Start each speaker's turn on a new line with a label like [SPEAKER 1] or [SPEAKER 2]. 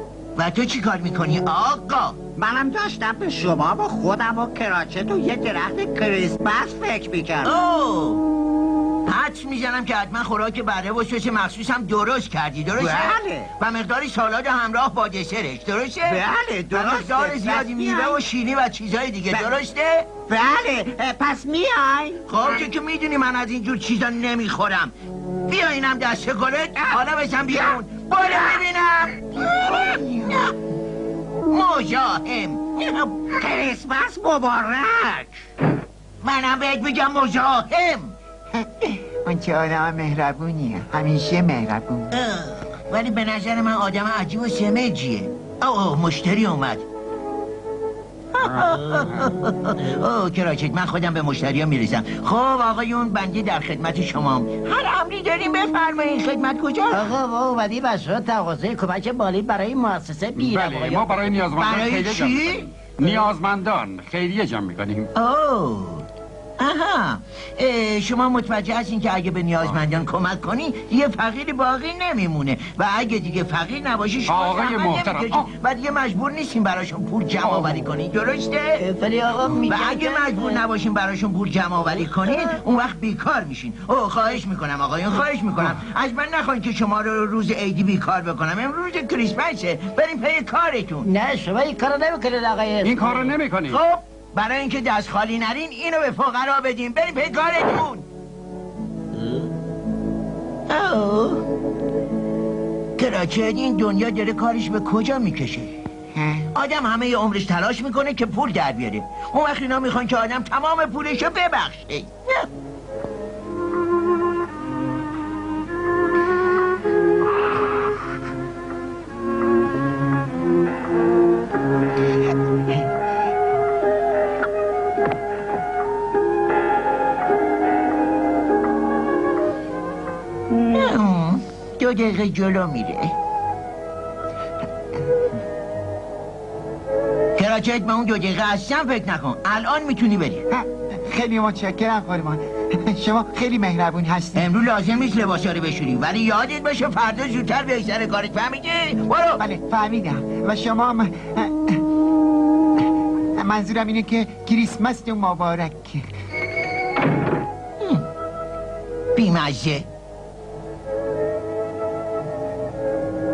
[SPEAKER 1] و تو چی کار می‌کنی آقا؟
[SPEAKER 2] منم داشتم به شما و خودم و کراچت و یه درخت کریسمس فکر می‌کردم
[SPEAKER 1] حدس می‌زنم که حتما خوراک بره و سس مخصوص هم درست کردی درسته؟
[SPEAKER 2] بله.
[SPEAKER 1] و مقداری سالاد همراه با دسرش درسته؟
[SPEAKER 2] بله،
[SPEAKER 1] و
[SPEAKER 2] درسته.
[SPEAKER 1] مقدار زیادی میوه. و شیرینی و چیزهای دیگه
[SPEAKER 2] بله.
[SPEAKER 1] درسته؟
[SPEAKER 2] بله پس میای
[SPEAKER 1] خب تو که می‌دونی من از اینجور چیزا نمی‌خورم بیا اینم دست گلت حالا بزن بیرون برو ببینم مزاحم
[SPEAKER 2] کریسمس مبارک.
[SPEAKER 1] منم بهت میگم مزاحم
[SPEAKER 3] اون چه آدم مهربونیه همیشه مهربون.
[SPEAKER 1] ولی به نظر من آدم عجیب و سمجیه اوه مشتری اومد. اوه کراچک من خودم به مشتری ها می‌رسم خب آقایون بنده در خدمت شما. هر امری داریم بفرمایید خدمت کجا؟
[SPEAKER 4] آقا ما اومدیم از شما تقاضای کمک مالی برای مؤسسه بیرم.
[SPEAKER 5] بله ما برای نیازمندان
[SPEAKER 1] برای چی؟
[SPEAKER 5] نیازمندان خیریه جمع می‌کنیم.
[SPEAKER 1] اوه. آها. اه، شما متوجه هستین که اگه به نیازمندان کمک کنی یه فقیری باقی نمیمونه. و اگه دیگه فقیر نباشی شما
[SPEAKER 5] آقای محترم،.
[SPEAKER 1] و دیگه مجبور نیستیم براشون پول جمع آوری کنین درسته؟
[SPEAKER 4] ولی آقا
[SPEAKER 1] و اگه مجبور نباشین براشون پول جمع آوری کنین اون وقت بیکار میشین. اوه خواهش می‌کنم آقایون خواهش می‌کنم. از من نخواین که شما رو روز عیدی بیکار بکنم. امروز کریسمسه. بریم پی کارتون.
[SPEAKER 4] نه شما این کارو نمی‌کنید آقای
[SPEAKER 5] این کار رو نمی کنیم
[SPEAKER 1] خب برای اینکه دست خالی نرین اینو به فقرا بدین. بریم پی کارتون. کراچت این دنیا داره کارش به کجا می‌کشه؟ آدم همه عمرش تلاش می‌کنه که پول در بیاره. اون وقت اینا می‌خوان که آدم تمام پولشو ببخشه. دو دقیقه جلو میره. کراچت به اون دو دقیقه اصلا فکر نکن. الان می‌تونی بری.
[SPEAKER 3] خیلی متشکرم قربان شما خیلی مهربون هستید.
[SPEAKER 1] امروز لازم نیست لباسا رو بشوری ولی یادت باشه فردا زودتر به سر کارت فهمیدی؟ برو.
[SPEAKER 3] بله فهمیدم. و شما هم... منظورم اینه که کریسمستون مبارک.
[SPEAKER 1] بیمزه.